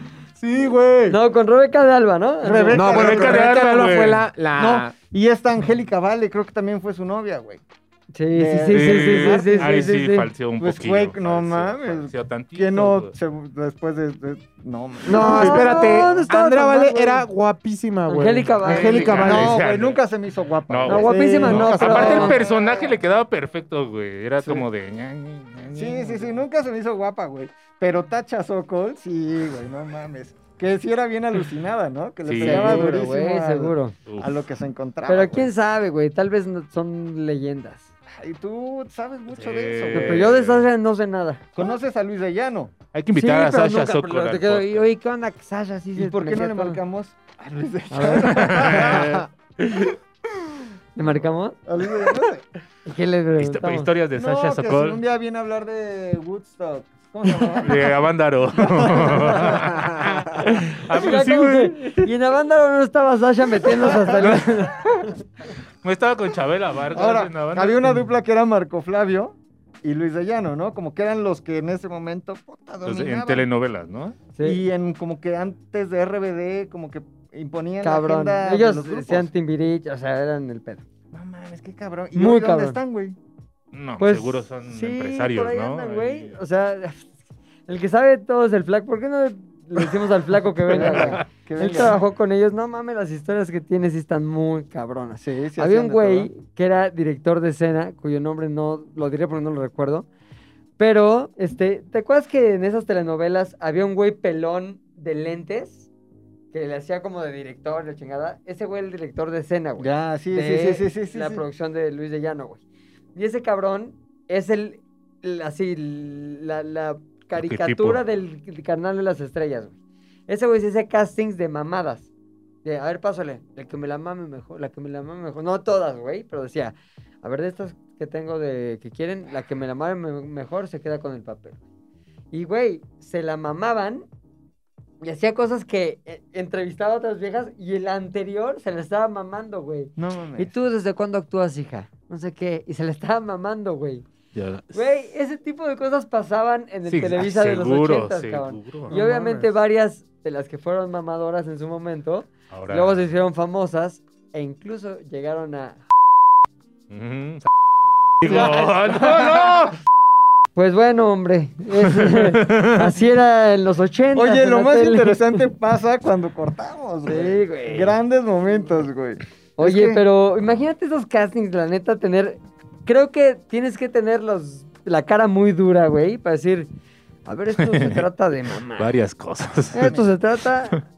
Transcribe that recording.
Sí, güey. No, con Rebeca de Alba, ¿no? Rebeca. No, bueno, Rebeca con de Rebeca Alba, Alba güey. fue la... ah. la- No. Y esta Angélica Vale, creo que también fue su novia, güey. Sí, sí, sí, sí, sí, sí, sí, sí, Ahí sí, sí, sí. falseó un Pues, poquito. güey, no mames. Que no, se- después de, de- No, mames. No, espérate. no estaba Andrea tan mal, Vale güey. era guapísima, güey. Angélica Vale. Angélica Vale. Angélica, No, Vale. güey, nunca se me hizo guapa. No, No, güey. guapísima, Sí, no, no, pero... Aparte el personaje le quedaba perfecto, güey. Era Sí. como de... Sí, sí, sí, nunca se me hizo guapa, güey. Pero Tacha Sokol, sí, güey, no mames. Que sí era bien alucinada, ¿no? Que le Sí. pegaba Seguro, durísimo güey, al- seguro. Uf. a lo que se encontraba. Pero güey. quién sabe, güey, tal vez no- son leyendas. Y tú sabes mucho Sí. de eso, Pero güey. yo de esas no sé nada. ¿Conoces a Luis de Llano? Hay que invitar Sí, a pero Sasha nunca- Sokol pero al te quedo, podcast. y, Oye, ¿qué onda, Sasha? Sí, ¿Y se- por me qué no decía le todo. marcamos a Luis de A Llano? ver. ¿Le marcamos? A Luis de Llano. ¿Y qué le Histo- preguntamos? Historias de Sasha no, que si un Sokol. día viene a hablar de Woodstock. ¿Cómo se llama? De Avándaro. ah, pero sí, Ya como güey. que- Y en Avándaro no estaba Sasha metiéndose hasta el... No estaba con Chabela Vargas. Ahora, en Avándaro. había una dupla que era Marco Flavio y Luis de Llano, ¿no? Como que eran los que en ese momento, puta, Pues, en dominaban. telenovelas, ¿no? Sí, Y en como que antes de RBD, como que imponían cabrón. la agenda de Ellos los grupos. sean Timbirich, o sea, eran el pedo. No mames, qué cabrón. ¿Y Muy hoy cabrón. dónde están, güey? No, Pues, seguro son sí, empresarios, por ahí ¿no? andan, Ahí- güey. O sea, el que sabe todo es el flaco. ¿Por qué no le decimos al flaco que venga, güey? Que Él vengan. trabajó con ellos. No mames, las historias que tiene sí están muy cabronas. Sí, sí, Había hacían un de güey todo. que era director de escena, cuyo nombre no lo diré porque no lo recuerdo. Pero, este, ¿te acuerdas que en esas telenovelas había un güey pelón de lentes? Que le hacía como de director, la chingada. Ese güey era el director de escena, güey. Ya, sí, sí, de sí, sí, sí, sí. La sí. producción de Luis de Llano, güey. Y ese cabrón es el, el- así, la, la caricatura del, canal de las estrellas, güey. Ese güey se hace castings de mamadas. De, a ver, pásale, la que me la mame mejor, la que me la mame mejor. No todas, güey, pero decía, a ver, de estas que tengo de que quieren, la que me la mame me- mejor se queda con el papel. Y, güey, se la mamaban y hacía cosas que eh, entrevistaba a otras viejas y el anterior se la estaba mamando, güey. No ¿Y mames. tú desde cuándo actúas, hija? No sé qué. Y se la estaba mamando, güey. Güey, ese tipo de cosas pasaban en el Sí, Televisa de seguro, los 80, cabrón. seguro. Y obviamente varias de las que fueron mamadoras en su momento, Ahora- luego se hicieron famosas e incluso llegaron a... Ujú. mm, Digo, no, no. Pues bueno, hombre. es- así era en los 80. Oye, en lo la más tele. interesante pasa cuando cortamos, güey. Sí, güey. Grandes momentos, güey. Oye, Es que- pero imagínate esos castings, la neta, tener. Creo que tienes que tener los, la cara muy dura, güey, para decir: A ver, esto se trata de mamar. Varias cosas. Esto se trata.